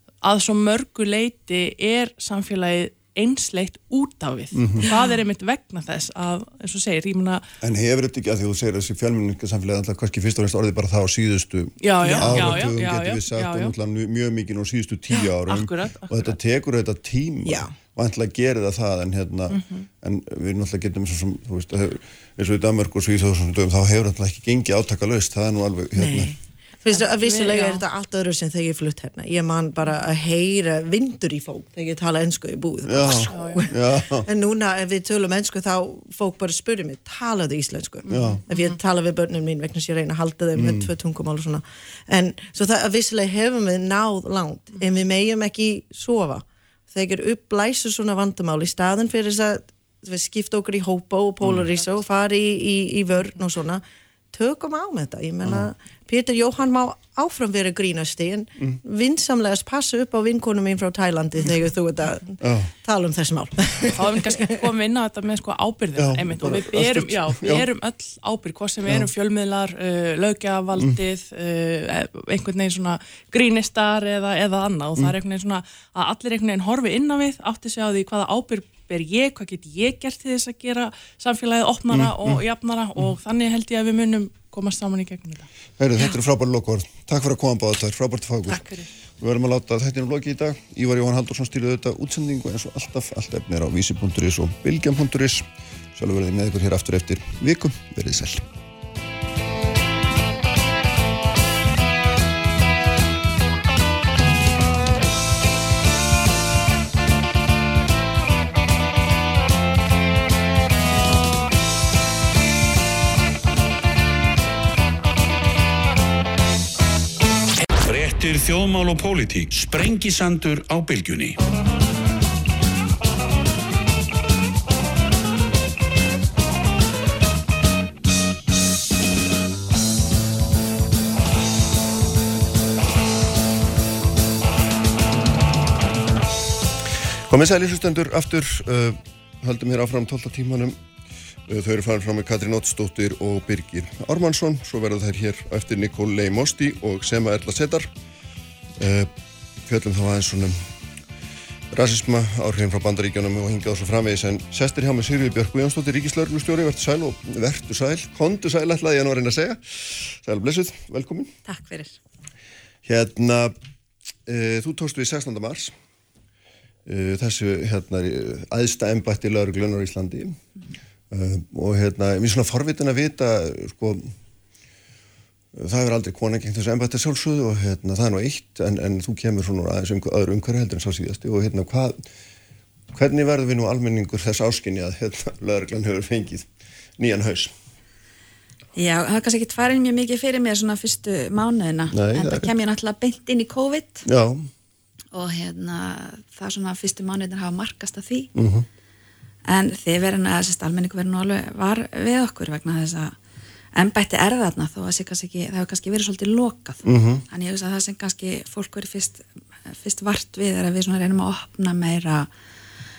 að svo mörgu leiti er samfélagið einsleitt út af við. Það er einmitt vegna þess að, eins og segir, ég meina, en hefur þetta ekki að því þú segir þessi fjölmenningarsamfélagi alltaf kannski fyrst og reynst orðið bara það á síðustu já, getur við sagt já, já. mjög mikið á síðustu tíu árum akkúrat, og þetta tekur þetta tíma Já. vantilega gerir það það en hérna Mhm. en við náttúrulega getum sem, þú veist, eins og í Danmark og Svíþjóðsson þá hefur náttúrulega ekki gengið átaka laust það er nú alveg hérna Fyrstu, að vissulega er þetta allt öðru sem þegar ég flutt hérna. Ég man bara að heyra vindur í fólk þegar ég tala ennsku í búið. Já, já, En núna ef við tölum ennsku þá fólk bara spurði mig, talaðu íslensku? Já. Ef ég tala við börnum mín vegna þess að ég reyna að halda þeim með tvö tungumál og svona. En svo það að vissulega hefum við náð langt en við megjum ekki sofa. Þegar upplæsu svona vandamál í staðin fyrir þess að við skipta okkur í hópa og polarísa og fara í, í, í vörn og svona tökum á með þetta, ég menna Pétur Jóhann má áfram vera grínasti en vinsamlegast passa upp á vinkonu mín frá Tælandi þegar þú ert að tala um þessi mál. Þá erum við kannski komið inn á þetta með sko ábyrðin Já, einmitt og bara við allt já, við Já. erum öll ábyrð hvort sem við erum fjölmiðlar, uh, lögjavaldið uh, einhvern veginn svona grínistar eða, eða annað. Og það er einhvern veginn svona að allir einhvern veginn horfi inn á við átti sig á því hvaða ábyrð ber ég, hvað get ég gert til þess að gera samfélagið opnara og jafnara og þannig held ég að við munum komast saman í gegnum þetta. Heyrðu, þetta eru frábæri lokord. Takk fyrir að koma báða þetta, frábært ykkur. Takk fyrir. Við verðum að láta þetta um loki í dag. Ívar Jóhann Haldursson stýrði þetta útsendingu eins og alltaf, allt efnir á vísi.is og bilgjum.is. Sjálfur verðið með ykkur hér aftur eftir viku. Verðið sæl. Þjóðmál og pólitík. Sprengisandur á bylgjunni. Komið sæli hlustendur aftur, uh, höldum hér áfram 12 tímanum. Uh, þau eru farin fram með Katrín Ottsdóttir og Birgir Ármannsson. Svo verða þær hér eftir Nikolai Mosti og Sema Erla Setar. Uh, fjöllum þá aðeins svona um rasisma, áhrifin frá bandaríkjunum og hingað og svo framvegis. En sestir hjá með Sigriði Björk Guðjónsdóttir, ríkislauglustjóri, verður sæl og verður sæl, kondu sæl ætlaði ég nú að reyna að segja. Sæl blessuð, velkomin. Takk fyrir Hérna, uh, þú tókst við 16. mars uh, þessu hérna aðsta embætti lauruglunar í Íslandi uh, og hérna mér er svona forvitin að vita sko það hefur aldrei kona gegn þessu embætti sjálfsögðu og hérna það er nú eitt en, en þú kemur svona aðeins um öðru umhverju heldur en sá síðasti. Og hérna hvað hvernig verður við nú almenningur þess áskinni að hérna lauruglan hefur fengið nýjan haus? Já, það er kannski ekki farin mjög mikið fyrir mér svona fyrstu mánuðina Nei, en það það er- kem ég náttúrulega beint inn í COVID. Já, og hérna það svona fyrstu mánuðina hafa markast af því. Mhm. en þið verðin að almenningu verður nú alveg var við okkur vegna þess að embætti er þarna þó að kannski það hefur kannski verið svolítið lokað Mhm. þannig ég hugsa að það sem kannski fólk verið fyrst, fyrst vart við er að við reynum að opna meira